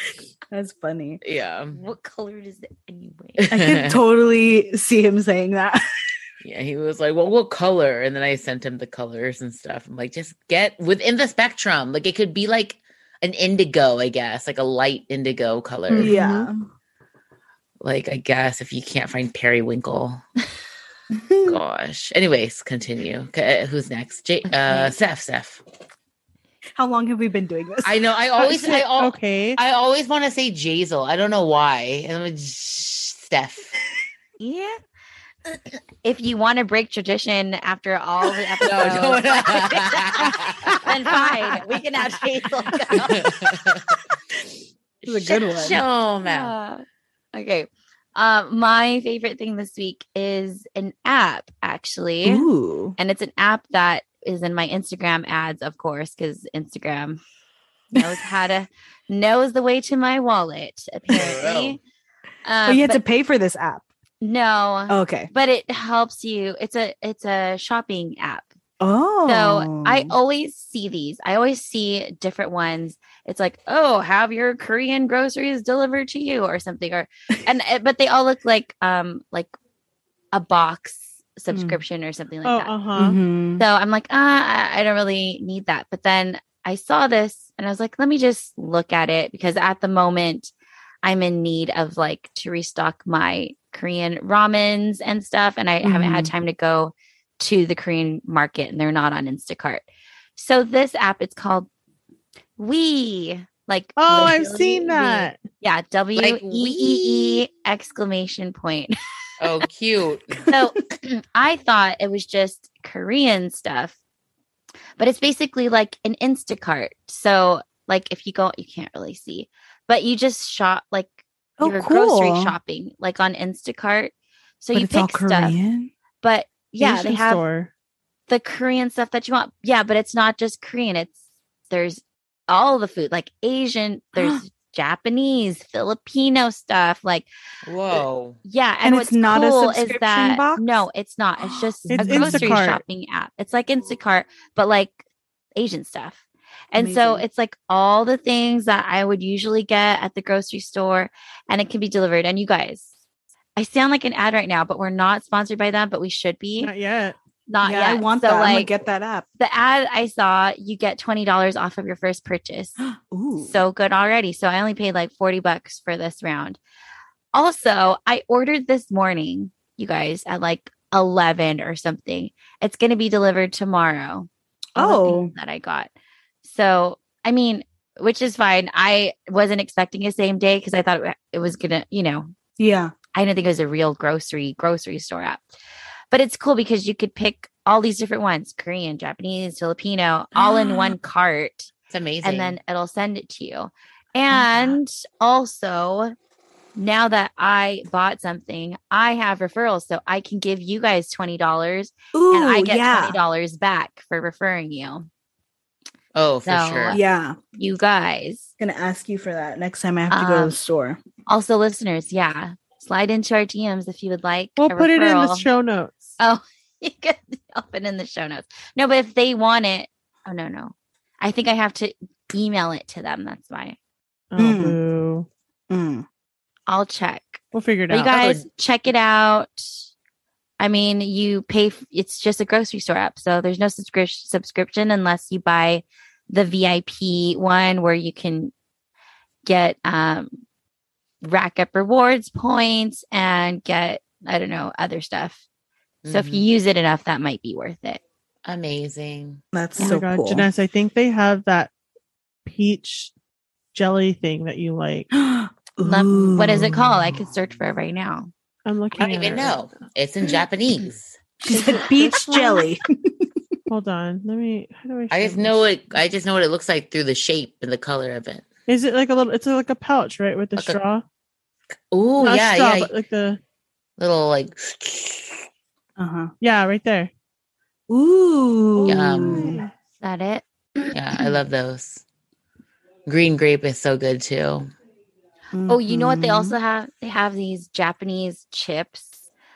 That's funny. Yeah. what color is it anyway? I could totally see him saying that. Yeah, he was like, "Well, what color?" And then I sent him the colors and stuff. I'm like, "Just get within the spectrum. Like it could be like an indigo, I guess, like a light indigo color. Mm-hmm. Mhm. yeah. Like I guess if you can't find periwinkle, Mm-hmm. gosh. Anyways, continue. Okay, who's next? J- uh, Okay. Seth. Seth. How long have we been doing this? I know. I always. I al- okay. I always want to say Jazel. I don't know why. And I'm like, Steph. Yeah. If you want to break tradition after all the episodes, then fine. We can have Hazel. go. This is a good one. Shut your mouth. Yeah. Uh, Okay. Um, my favorite thing this week is an app, actually. Ooh. And it's an app that is in my Instagram ads, of course, because Instagram knows how to knows the way to my wallet, apparently. Um, oh, you had but Uh-huh. to pay for this app. no. Oh, okay. But it helps you. It's a it's a shopping app. Oh. So I always see these. I always see different ones. It's like, oh, have your Korean groceries delivered to you or something, or and uh, but they all look like um like a box Hmm. subscription or something like Oh, that. uh huh. Mhm. So I'm like, ah, I- I don't really need that. But then I saw this and I was like, let me just look at it because at the moment I'm in need of like to restock my Korean ramens and stuff. And I haven't had Mhm. time to go to the Korean market and they're not on Instacart. So this app, it's called We. Like Mm-hmm. Oh, I've literally seen We. that. Yeah, W E Like E E exclamation point Oh, cute. so I thought it was just Korean stuff, but it's basically like an Instacart. So, like, if you go, you can't really see, but you just shop like Oh, your grocery cool. shopping, like on Instacart. So but you it's all pick stuff, Uh, Korean. but yeah, they Asian have store. the Korean stuff that you want. Yeah, but it's not just Korean. It's there's all the food, like Asian. There's Japanese, Filipino stuff, like. Whoa. Yeah, And and, it's what's not a cool is subscription that box? no, it's not. It's just It's a grocery Instacart. shopping app. It's like Instacart, but like Asian stuff. And so Amazing. it's like all the things that I would usually get at the grocery store, and it can be delivered. And you guys, I sound like an ad right now, but we're not sponsored by them, but we should be. Not yet. Not yeah, yet. I want so that. I'm gonna like get that app. the ad I saw, you get twenty dollars off of your first purchase Ooh. so good already. So I only paid like 40 bucks for this round. Also, I ordered this morning, you guys, at like 11 or something. It's going to be delivered tomorrow. All the Oh. things that I got. So, I mean, which is fine. I wasn't expecting a same day because I thought it wa- it was going to, you know, yeah. I didn't think it was a real grocery grocery store app. But it's cool because you could pick all these different ones Korean, Japanese, Filipino, all Ah. in one cart. It's amazing. and then it'll send it to you. And also, now that I bought something, I have referrals, so I can give you guys twenty dollars, Ooh, and I get yeah. twenty dollars back for referring you. oh, for So, sure. Yeah. You guys, Gonna ask you for that next time I have to go to Um, the store. also listeners, yeah, slide into our DMs if you would like. We'll a put it in the referral. show notes. Oh. You can help it in the show notes. No, but if they want it, oh no, no, I think I have to email it to them. That's why Oh, Mm. boo. Mm. I'll check. We'll figure it But out. you guys check it out. I mean, you pay. F- it's just a grocery store app, so there's no subscription subscription unless you buy the VIP one where you can get um, rack up rewards points and get I don't know other stuff. So if Mhm. you Mm-hmm. use it enough, that might be worth it. Mm-hmm. amazing. That's oh so my god, cool. Janice, I think they have that peach jelly thing that you like. Lem- what is it called? I Ooh. could search for it right now. I'm looking. I don't at even it. know. It's in Japanese. She said beach jelly. Hold on. Let me. How do I? I show just this? know it. I just know what it looks like through the shape and the color of it. Is it like a little? It's like a pouch, right, with the Like a- straw. Oh Not yeah, straw, yeah. but like the Little like. Uh-huh. Uh yeah, right there. huh. Ooh. Um, Yum. Is that it? Yeah, I love those. Green grape is so good too. Mm-hmm. Oh, you know what? They Mhm. also have they have these Japanese chips